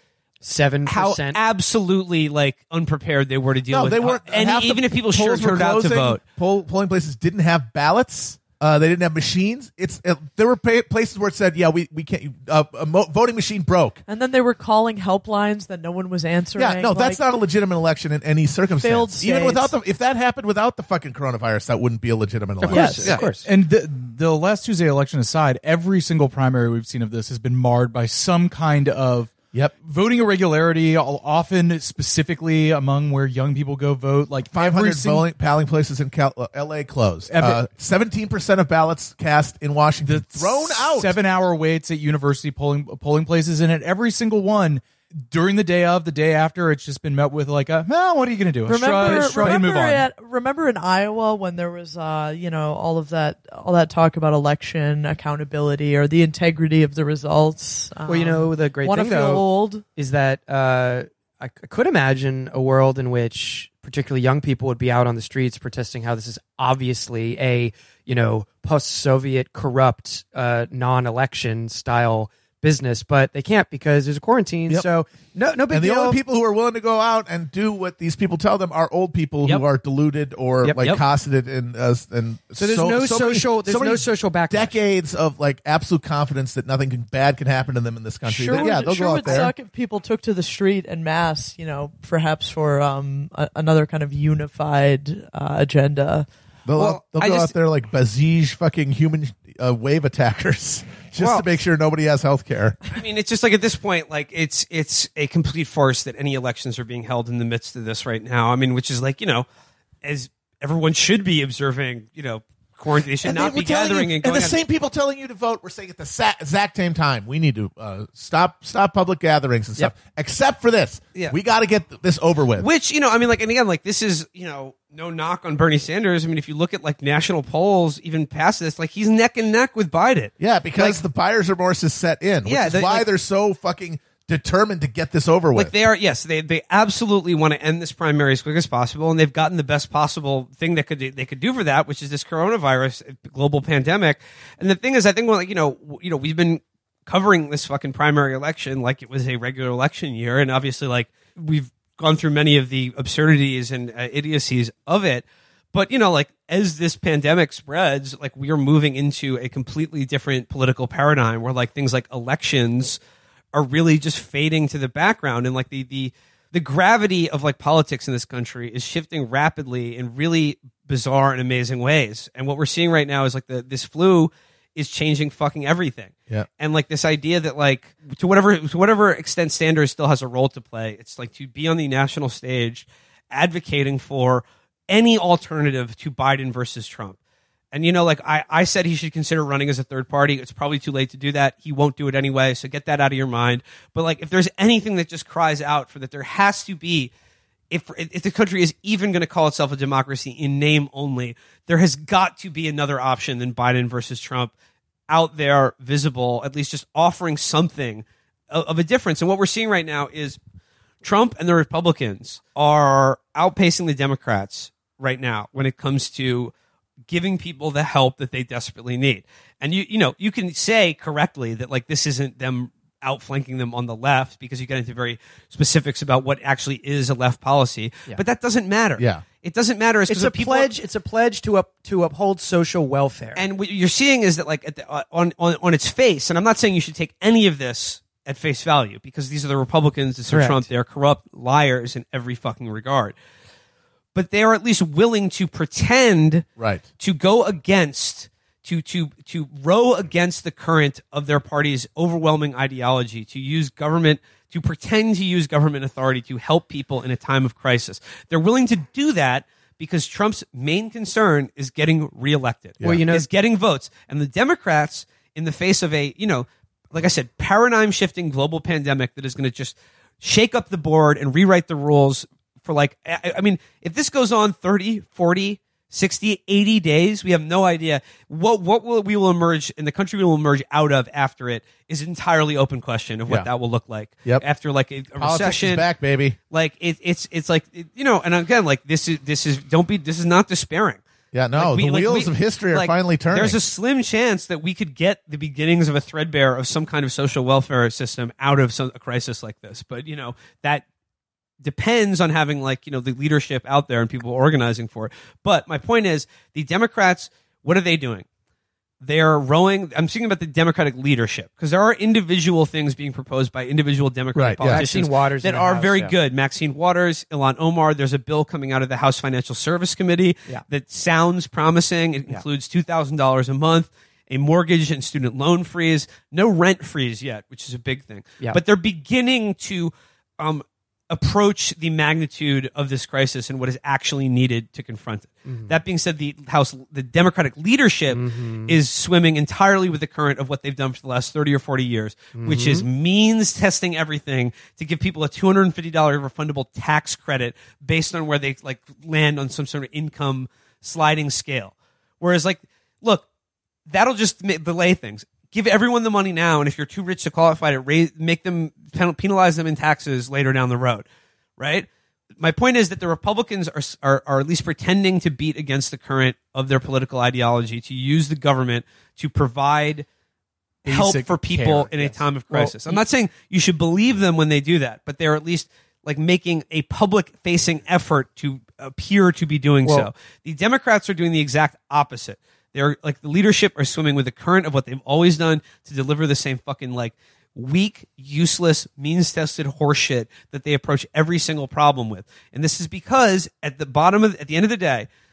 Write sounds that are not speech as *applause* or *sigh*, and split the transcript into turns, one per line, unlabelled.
seven
how
percent.
absolutely like unprepared they were to deal
No,
with.
they weren't.
And
half the
even if people sure
polls were
turned out to
closing,
vote,
poll, polling places didn't have ballots. Uh, they didn't have machines. It's it, there were pa- places where it said, "Yeah, we we can't." Uh, a mo- voting machine broke.
And then they were calling helplines that no one was answering.
Yeah, no, that's
like,
not a legitimate election in any circumstance.
Failed
Even
states.
without the, if that happened without the fucking coronavirus, that wouldn't be a legitimate election.
course,
Yeah.
of course.
And the, the last Tuesday election aside, every single primary we've seen of this has been marred by some kind of
Yep.
voting irregularity, al- often specifically among where young people go vote. Like
Five
every
hundred
sing-
polling polling places in Cal- uh, L.A. closed. Uh,
Every-
Seventeen percent of ballots cast in Washington thrown out.
Seven hour waits at university polling polling places, and at every single one, during the day of, the day after, it's just been met with like a, "Ah, what are you going to do? A
Remember,
shrug, shrug and
remember,
move on.
at- remember in Iowa when there was, uh, you know, all of that, all that talk about election accountability or the integrity of the results. Um,
Well, you know, the great
want to
thing
feel
uh,
though
old?
is that uh, I, c- I could imagine a world in which particularly young people would be out on the streets protesting how this is obviously a you know post-Soviet corrupt uh, non-election style business, but they can't because there's a quarantine.
Yep.
So no, no big
And the
deal.
only people who are willing to go out and do what these people tell them are old people
Yep.
who are deluded or
Yep.
like
Yep.
cosseted in us. And
so there's no
many-
social. there's
so many
no social backlash.
Decades of like absolute confidence that nothing can, bad can happen to them in this country.
Sure,
Then, yeah,
would,
they'll
sure
go out
would
there.
suck if people took to the street en masse, you know, perhaps for um, a, another kind of unified uh, agenda.
They'll,
Well,
they'll
I
go
just-
out there like Bazige fucking human uh, wave attackers *laughs* just
Well-
to make sure nobody has health
*laughs*
care.
I mean, it's just like at this point, like it's it's a complete farce that any elections are being held in the midst of this right now. I mean, which is like you know, as everyone should be observing, you know, quarantine. They should not be gathering and going.
the
out-
same people telling you to vote were saying at the sa- exact same time, we need to uh, stop stop public gatherings and stuff. Except for this,
Yeah.
we got to get th- this over with.
Which you know, I mean, like, and again, like this is you know, no knock on Bernie Sanders. I mean, if you look at like national polls, even past this, like he's neck and neck with Biden.
yeah, because the buyer's remorse is set in, which
Yeah,
is
they-
why
like-
they're so fucking determined to get this over with.
Like they are, yes, they they absolutely want to end this primary as quick as possible, and they've gotten the best possible thing that could they could do for that, which is this coronavirus uh, global pandemic. And the thing is, I think well, like you know, w- you know, we've been covering this fucking primary election like it was a regular election year, and obviously, like we've gone through many of the absurdities and uh, idiocies of it. But you know, like as this pandemic spreads, like we are moving into a completely different political paradigm where like things like elections are really just fading to the background and like the the the gravity of like politics in this country is shifting rapidly in really bizarre and amazing ways. And what we're seeing right now is like the this flu is changing fucking everything.
Yeah.
And like this idea that like to whatever to whatever extent Sanders still has a role to play, it's like to be on the national stage advocating for any alternative to Biden versus Trump. And you know, like I, I said he should consider running as a third party. It's probably too late to do that. He won't do it anyway, so get that out of your mind. But like if there's anything that just cries out for that there has to be if if the country is even going to call itself a democracy in name only, there has got to be another option than Biden versus Trump out there visible, at least just offering something of, of a difference. And what we're seeing right now is Trump and the Republicans are outpacing the Democrats right now when it comes to giving people the help that they desperately need. And you you know, you can say correctly that like this isn't them outflanking them on the left because you get into very specifics about what actually is a left policy. But that doesn't matter.
Yeah.
It doesn't matter.
It's
'cause
a
the people-
pledge. It's a pledge to up to uphold social welfare.
and what you're seeing is that like at the, uh, on, on on its face, and I'm not saying you should take any of this at face value because these are the Republicans, this is
Correct.
Trump, they're corrupt liars in every fucking regard. But they are at least willing to pretend
Right.
to go against to to to row against the current of their party's overwhelming ideology to use government to pretend to use government authority to help people in a time of crisis. They're willing to do that because Trump's main concern is getting reelected.
Well, you know-
is getting votes, and the Democrats, in the face of a you know, like I said, paradigm shifting global pandemic that is going to just shake up the board and rewrite the rules for like I, I mean, if this goes on 30, 40, 60, 80 days, we have no idea what what will we will emerge and the country we will emerge out of after it is an entirely open question of what
Yeah.
that will look like.
Yep.
After like a, a
Politics
recession
is back, baby.
like it, it's it's like it- you know and again like this is this is don't be this is not despairing
Yeah, no, the wheels of history are finally turning.
there's a slim chance that we could get the beginnings of a threadbare of some kind of social welfare system out of some, a crisis like this but you know that depends on having like you know the leadership out there and people organizing for it but my point is the democrats what are they doing they're rowing i'm thinking about the democratic leadership because there are individual things being proposed by individual democratic
Right, yeah.
politicians
Maxine Waters
that
in the
are
House,
very
yeah.
good good. Maxine Waters, Ilan Omar. There's a bill coming out of the House Financial Service Committee
Yeah.
that sounds promising. It includes two thousand dollars a month, a mortgage and student loan freeze, no rent freeze yet, which is a big thing.
Yeah.
But they're beginning to um, approach the magnitude of this crisis and what is actually needed to confront it. That being said, the House, the Democratic leadership is swimming entirely with the current of what they've done for the last 30 or 40 years, which is means testing everything to give people a $250 refundable tax credit based on where they like land on some sort of income sliding scale. Whereas like, look, that'll just ma- delay things. Give everyone the money now, and if you're too rich to qualify to raise, make them pen- penalize them in taxes later down the road, right? My point is that the Republicans are, s- are are at least pretending to beat against the current of their political ideology to use the government to provide help
Basic
for people
care,
in a time of crisis. I'm not saying you should believe them when they do that, but they're at least like making a public facing effort to appear to be doing so. The Democrats are doing the exact opposite. They're like the leadership are swimming with the current of what they've always done to deliver the same fucking like weak, useless, means tested horseshit that they approach every single problem with. And this is because at the bottom of at the end of the day,